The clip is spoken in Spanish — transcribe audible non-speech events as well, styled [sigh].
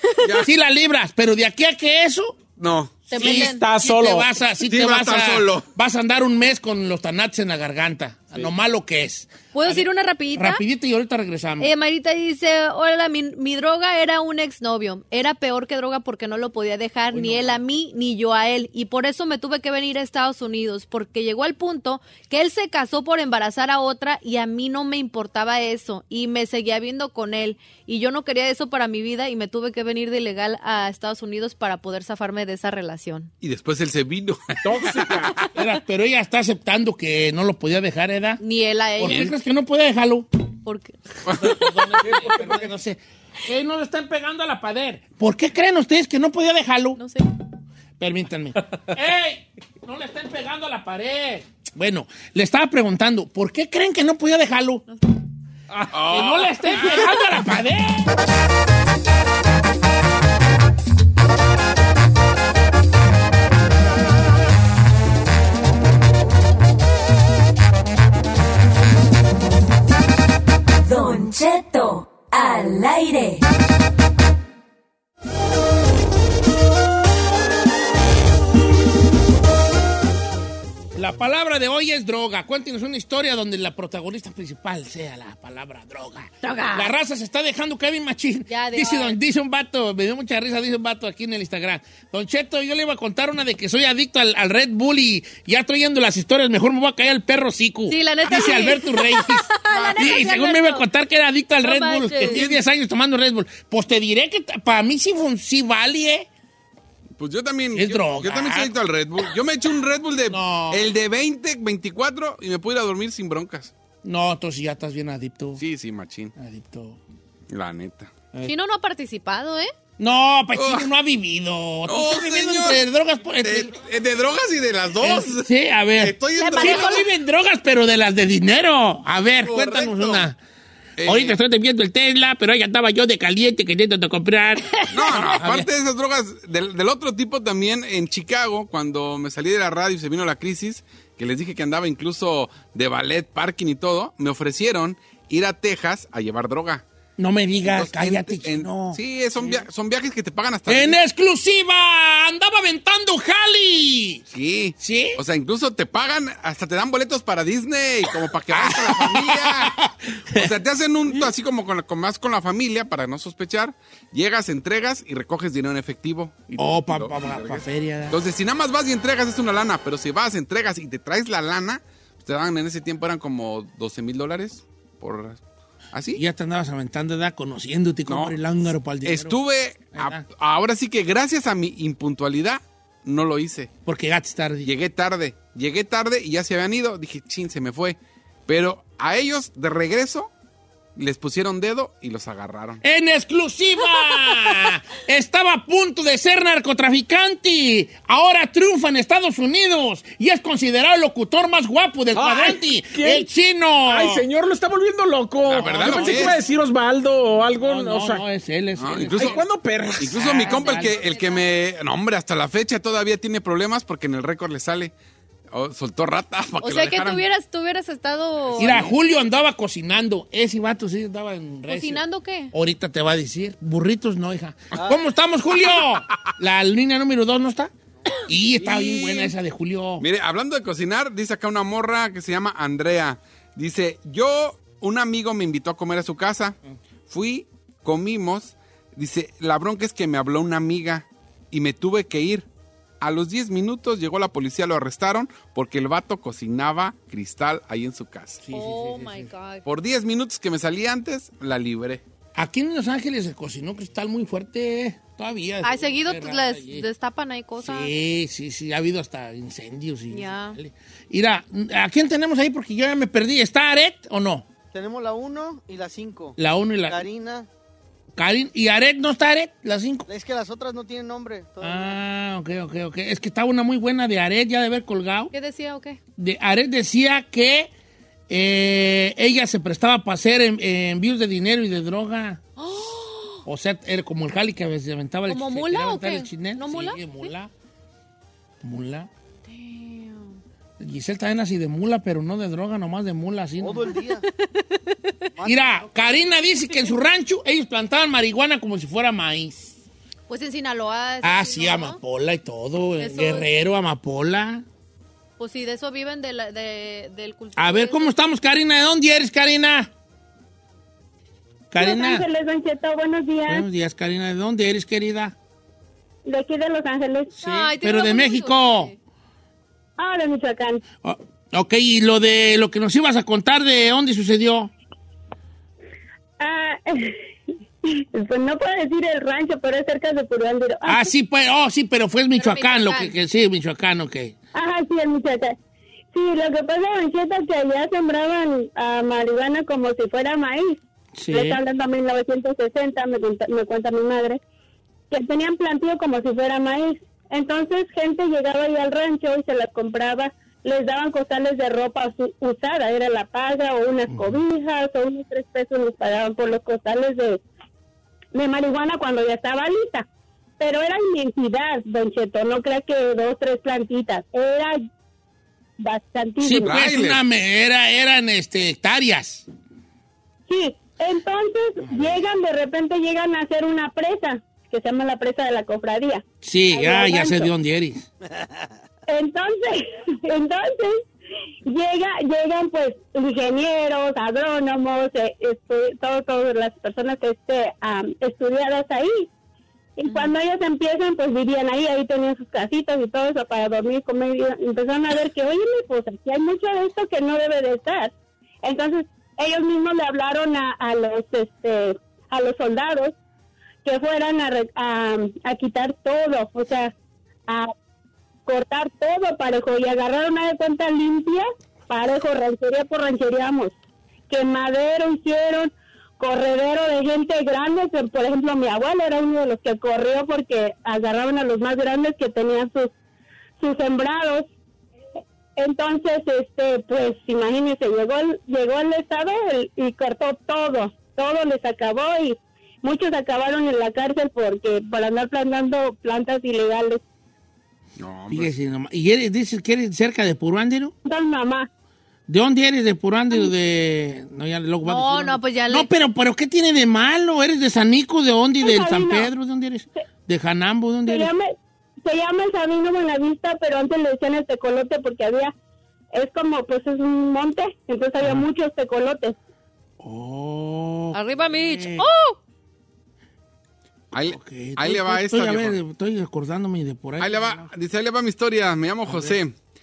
[laughs] Ya. sí la libras, pero de aquí a que eso, No. Te sí, meten. está sí solo. te vas a, sí Sí te va a vas estar a- solo. vas a andar un mes con los tanates en la garganta, a lo malo que es. ¿Puedo decir una rapidita? Rapidito y ahorita regresamos. Eh, Marita dice, hola, mi, mi droga era un exnovio. Era peor que droga porque no lo podía dejar ni él a mí ni yo a él. Y por eso me tuve que venir a Estados Unidos, porque llegó al punto que él se casó por embarazar a otra y a mí no me importaba eso. Y me seguía viendo con él. Y yo no quería eso para mi vida y me tuve que venir de ilegal a Estados Unidos para poder zafarme de esa relación. Y después él se vino. [laughs] Era- pero ella está aceptando que no lo podía dejar, ¿edad? Ni él a ¿Por ella. qué crees que no puede dejarlo? [laughs] Porque... Pues Perdón, perdón, no sé. Eh, no le están pegando a la pader. ¿Por qué creen ustedes que no podía dejarlo? No sé. Permítanme. ¡Ey! No le estén pegando a la pared. Bueno, le estaba preguntando, ¿por qué creen que no podía dejarlo? Ah. Que no le estén pegando a la pared. Don Cheto al al aire. La palabra de hoy es droga. Cuéntenos una historia donde la protagonista principal sea la palabra droga. Droga. La raza se está dejando Kevin Machín. Ya, Dios. dice, don- dice un vato, me dio mucha risa, dice un vato aquí en el Instagram. Don Cheto, yo le iba a contar una de que soy adicto al, al Red Bull y ya estoy yendo las historias, mejor me voy a caer al perro Siku. Sí, la neta Dice sí. [laughs] Alberto Reyes. La neta y, sí, y según me iba a Alberto. contar que era adicto al No Red Bull, que manches. tiene 10 años tomando Red Bull. Pues te diré que t- para mí sí, fun- sí vale, ¿eh? Pues yo también. Es yo, droga. Yo también soy adicto al Red Bull. Yo me echo un Red Bull de. No. El de 20, 24 y me puedo ir a dormir sin broncas. No, entonces ya estás bien adicto. Sí, sí, machín. Adicto. La neta. Chino no ha participado, ¿eh? No, pues Oh. Chino no ha vivido. Tú Oh, estás viviendo señor. entre drogas. por- entre- De, eh, de drogas y de las dos. eh, sí, a ver. Estoy en Le drogas. Chino vive en drogas, pero de las de dinero. A ver, Correcto. cuéntanos una. Eh, Ahorita estoy debiendo el Tesla, pero ahí andaba yo de caliente queriendo comprar. No, [laughs] no, A ver. aparte de esas drogas, del, del otro tipo también en Chicago, cuando me salí de la radio y se vino la crisis, que les dije que andaba incluso de ballet, parking y todo, me ofrecieron ir a Texas a llevar droga. No me digas, Entonces, en- cállate, en- Chino. Sí, son, via- son viajes que te pagan hasta... En exclusiva, andaba aventando Jali. Sí. ¿Sí? O sea, incluso te pagan, hasta te dan boletos para Disney, como para que vayas [laughs] con la familia. O sea, te hacen un, así como con, con más con la familia, para no sospechar. Llegas, entregas y recoges dinero en efectivo. Y- Oh, y pa, lo- pa, y pa, regresas. pa feria. Entonces, si nada más vas y entregas es una lana, pero si vas, entregas y te traes la lana, pues te dan en ese tiempo eran como 12 mil dólares por... Y ¿Así? ya te andabas aventando, ¿verdad? Conociéndote, No. como el ángaro para el dinero. Estuve... a- Ajá. ahora sí que gracias a mi impuntualidad, no lo hice. Porque llegaste tarde. Llegué tarde, llegué tarde y ya se habían ido. Dije, chin, se me fue. Pero a ellos, de regreso, les pusieron dedo y los agarraron. ¡En exclusiva! Estaba a punto de ser narcotraficante. Ahora triunfa en Estados Unidos y es considerado el locutor más guapo del Ay, cuadrante. ¿quién? ¡El chino! Ay, señor, lo está volviendo loco. La verdad Yo lo pensé es. que iba a decir Osvaldo o algo. No, no, o sea, no, es él, es No, él. incluso- ay, ¿cuándo perras? Incluso Ah, mi compa, el que, el que me. No, hombre, hasta la fecha todavía tiene problemas porque en el récord le sale. Oh, soltó rata. Para O que sea lo que tú dejaran. hubieras, tú hubieras estado Mira, Julio andaba cocinando. Ese vato sí andaba en recio. cocinando, ¿qué? Ahorita te va a decir. Burritos no, hija. Ah. ¿Cómo estamos, [laughs] Julio? [gasps] La línea número dos no está. Y está bien Y- buena esa de Julio. [laughs] Mire, hablando de cocinar, dice acá una morra que se llama Andrea. Dice, yo, un amigo me invitó a comer a su casa. Fui, comimos. Dice, la bronca es que me habló una amiga y me tuve que ir. A los 10 minutos llegó la policía, lo arrestaron porque el vato cocinaba cristal ahí en su casa. Sí, sí, sí, oh sí, my sí. God. Por 10 minutos que me salí antes, la libré. Aquí en Los Ángeles se cocinó cristal muy fuerte. Todavía. Ay, seguido Qué raza les allí. destapan ahí cosas. Sí, sí, sí, ha habido hasta incendios y... Ya. Mira, ¿a quién tenemos ahí? Porque yo ya me perdí. ¿Está Aret o no? Tenemos la 1 y la 5. La 1 y la... Karina. Karin. ¿Y Aret no está Aret? La 5. Es que las otras no tienen nombre. todavía. Ah, ok, ok, ok. Es que está una muy buena de Aret, ya de haber colgado. ¿Qué decía o qué? De, Aret decía que eh, ella se prestaba para hacer en- eh, envíos de dinero y de droga. O sea, era como el jali que se aventaba el ¿Como se mula quería o aventar qué? el chinel. ¿No Sí, mula? mula. Mula. Giselle también así de mula, pero no de droga, nomás de mula, así. Todo el día. [laughs] Mira, Karina dice que en su rancho ellos plantaban marihuana como si fuera maíz. Pues en Sinaloa. es Ah, así, sí, ¿no? amapola y todo. Eso es. Guerrero, amapola. Pues sí, de eso viven de la- de- del cultivo. A ver, de- ¿cómo estamos, Karina? ¿De dónde eres, Karina? Los Karina. Ángeles, Don Cheto, buenos días. Buenos días, Karina. ¿De dónde eres, querida? De aquí de Los Ángeles. Sí, Ay, tiene pero una de voz muy México. dulce. Ah, de Michoacán. Oh, ok, y lo de lo que nos ibas a contar de dónde sucedió. Ah, [laughs] pues no puedo decir el rancho, pero es cerca de Purándiro. Ah, sí, pues, oh, sí, pero fue en Michoacán, lo que, Michoacán. que- sí, Michoacán, ok. Ajá, sí, en Michoacán. Sí, lo que pasa, Don Cheto, es que allá sembraban ah, marihuana como si fuera maíz. Sí. Le está hablando a 1960, me cuenta, me cuenta mi madre, que tenían plantío como si fuera maíz. Entonces gente llegaba ahí al rancho y se las compraba, les daban costales de ropa su- usada, era la paga o unas cobijas o unos tres pesos les pagaban por los costales de, de marihuana cuando ya estaba lista. Pero era inmensidad, don Cheto, no creas que dos, tres plantitas, era bastante Sí, pues Braille. una, me- era, eran este, hectáreas. Sí, Entonces llegan, de repente llegan a hacer una presa, que se llama la presa de la cofradía. Sí, Ahí ya, en el ya sé rancho. de dónde eres. Entonces, [laughs] entonces llega, llegan pues ingenieros, agrónomos, eh, este, todo- todas las personas que esté am, estudiadas ahí. Y cuando ellos empiezan, pues vivían ahí, ahí tenían sus casitas y todo eso para dormir, comer. y empezaron a ver que, oye, pues aquí hay mucho de esto que no debe de estar. Entonces, ellos mismos le hablaron a, a los, este, a los soldados que fueran a, re- a, a quitar todo, o sea, a cortar todo parejo y agarrar una de cuenta limpia, parejo, ranchería por rancheríamos. Quemadero hicieron, corredero de gente grande, que por ejemplo mi abuelo era uno de los que corrió porque agarraban a los más grandes que tenían sus, sus sembrados. Entonces, este, pues imagínense, llegó el, llegó el Isabel y cortó todo, todo les acabó y muchos acabaron en la cárcel porque por andar plantando plantas ilegales. Fíjese nomás. ¿Y eres, dices que eres cerca de Purándiro? mamá. ¿De dónde eres? ¿De Purándiro? De... No, ya luego va a No, decir- no, pues ya le... No, pero, pero ¿qué tiene de malo? ¿Eres de San Nico? ¿De dónde? ¿De San Sabino. Pedro? ¿De dónde eres? ¿De Janambo? ¿De dónde Pues, se eres? llama, se llama el Sabino Buenavista, pero antes le decían el tecolote porque había, es como, pues es un monte, entonces había muchos tecolotes. Arriba, Mitch. ¡Oh! Ahí, Estoy- ahí le va estoy, esta. a ver, viejo. estoy acordándome de por ahí. Ahí le va. Dice, ahí le va mi historia. Me llamo José.